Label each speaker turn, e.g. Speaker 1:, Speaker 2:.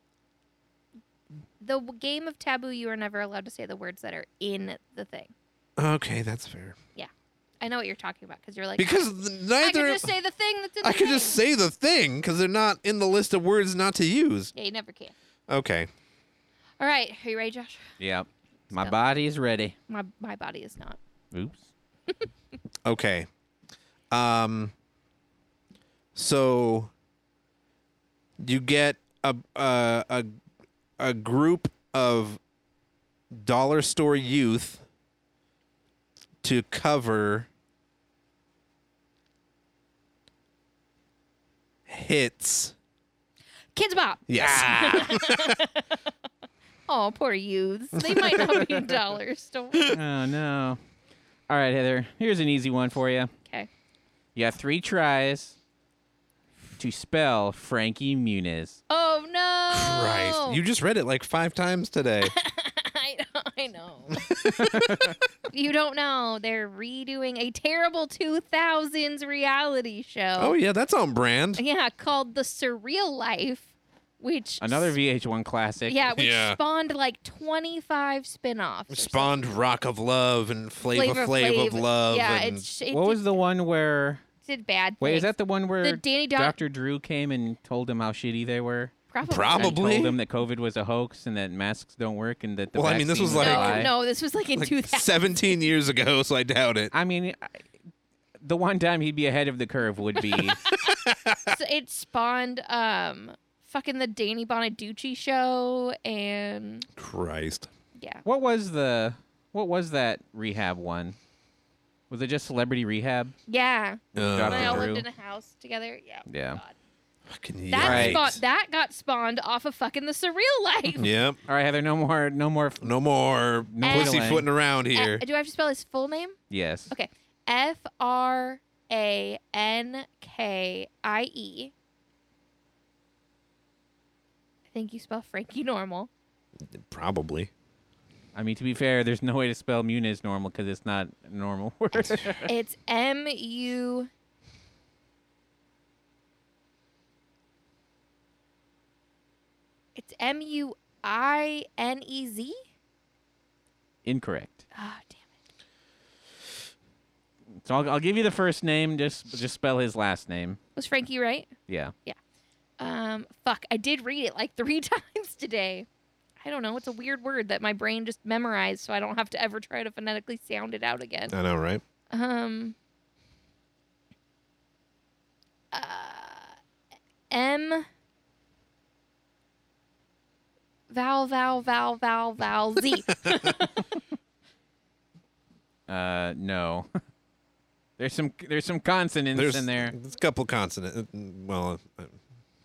Speaker 1: The w- game of taboo, you are never allowed to say the words that are in the thing.
Speaker 2: Okay, that's fair.
Speaker 1: I know what you're talking about because you're like,
Speaker 2: Because th-
Speaker 1: I
Speaker 2: neither
Speaker 1: could just say the thing that's in
Speaker 2: I
Speaker 1: the
Speaker 2: could
Speaker 1: thing.
Speaker 2: just say the thing because they're not in the list of words not to use.
Speaker 1: Yeah, you never can.
Speaker 2: Okay.
Speaker 1: All right. Are you ready, Josh?
Speaker 3: Yep. My
Speaker 1: Go.
Speaker 3: body is ready.
Speaker 1: My, my body is not.
Speaker 3: Oops.
Speaker 2: Okay. Um so you get a a a, a group of dollar store youth to cover hits.
Speaker 1: Kids Bop.
Speaker 2: Yes.
Speaker 1: Ah. Oh, poor youths. They might not be in dollar store.
Speaker 3: Oh, no. All right, Heather. Here's an easy one for you.
Speaker 1: Okay.
Speaker 3: You have three tries to spell Frankie Muniz.
Speaker 1: Oh no!
Speaker 2: Christ. You just read it like 5 times today.
Speaker 1: I know. I know. you don't know. They're redoing a terrible 2000s reality show.
Speaker 2: oh yeah, that's on brand.
Speaker 1: yeah, called The Surreal Life, which
Speaker 3: Another VH1 classic.
Speaker 1: yeah, which
Speaker 2: Yeah.
Speaker 1: spawned like 25 spin-offs. or
Speaker 2: Spawned Rock of Love and
Speaker 1: something.
Speaker 2: Flavor Flav of
Speaker 1: Flav.
Speaker 2: Love.
Speaker 1: Yeah,
Speaker 2: and-
Speaker 1: it's it
Speaker 3: What was
Speaker 1: did,
Speaker 3: the one where?
Speaker 1: did bad.
Speaker 3: Wait, is
Speaker 1: things.
Speaker 3: that the one where
Speaker 1: the Danny Doc-
Speaker 3: Dr. Drew came and told him how shitty they were?
Speaker 1: probably?
Speaker 2: Prob-
Speaker 3: And
Speaker 2: Probably.
Speaker 3: told him that COVID was a hoax and that masks don't work and that the
Speaker 2: Well, I mean, this
Speaker 3: vaccine a
Speaker 2: was like-
Speaker 1: no,
Speaker 3: lie.
Speaker 1: no, this was like in
Speaker 2: like
Speaker 1: 2000.
Speaker 2: 17 years ago, so I doubt it.
Speaker 3: I mean, I- the one time he'd be ahead of the curve would be
Speaker 1: So it spawned um fucking the Danny Bonaducci show and
Speaker 2: Christ.
Speaker 1: yeah.
Speaker 3: what was the what was that rehab one? Was it just celebrity rehab?
Speaker 1: Yeah.
Speaker 2: Uh,
Speaker 3: Dr.
Speaker 1: They all
Speaker 3: Drew.
Speaker 1: lived in a house together. Yeah. oh
Speaker 3: Yeah.
Speaker 1: God.
Speaker 2: Fucking
Speaker 1: That
Speaker 2: yikes.
Speaker 1: spawned that got spawned off of fucking the surreal life.
Speaker 2: Yep.
Speaker 3: All right, Heather, no more, no more. f-
Speaker 2: No more
Speaker 3: No
Speaker 2: pussyfooting around
Speaker 1: E-
Speaker 2: here.
Speaker 1: do I have to spell his full name?
Speaker 3: Yes.
Speaker 1: Okay. F R A N K I E. I think you spell Frankie normal.
Speaker 2: Probably.
Speaker 3: I mean, to be fair, there's no way to spell Muniz normal because it's not a normal word.
Speaker 1: It's M U It's M U I N E Z?
Speaker 3: Incorrect.
Speaker 1: Ah, damn it.
Speaker 3: So I'll, I'll give you the first name. Just just spell his last name.
Speaker 1: Was Frankie right?
Speaker 3: Yeah.
Speaker 1: Um, fuck, I did read it like three times today. I don't know. It's a weird word that my brain just memorized, so I don't have to ever try to phonetically sound it out again.
Speaker 2: I know, right?
Speaker 1: Um, uh, M. Vowel, vowel, vowel, vowel, vowel, Z.
Speaker 3: Uh, no. there's some there's some consonants
Speaker 2: There's,
Speaker 3: in there.
Speaker 2: there's a couple consonant. Well, uh,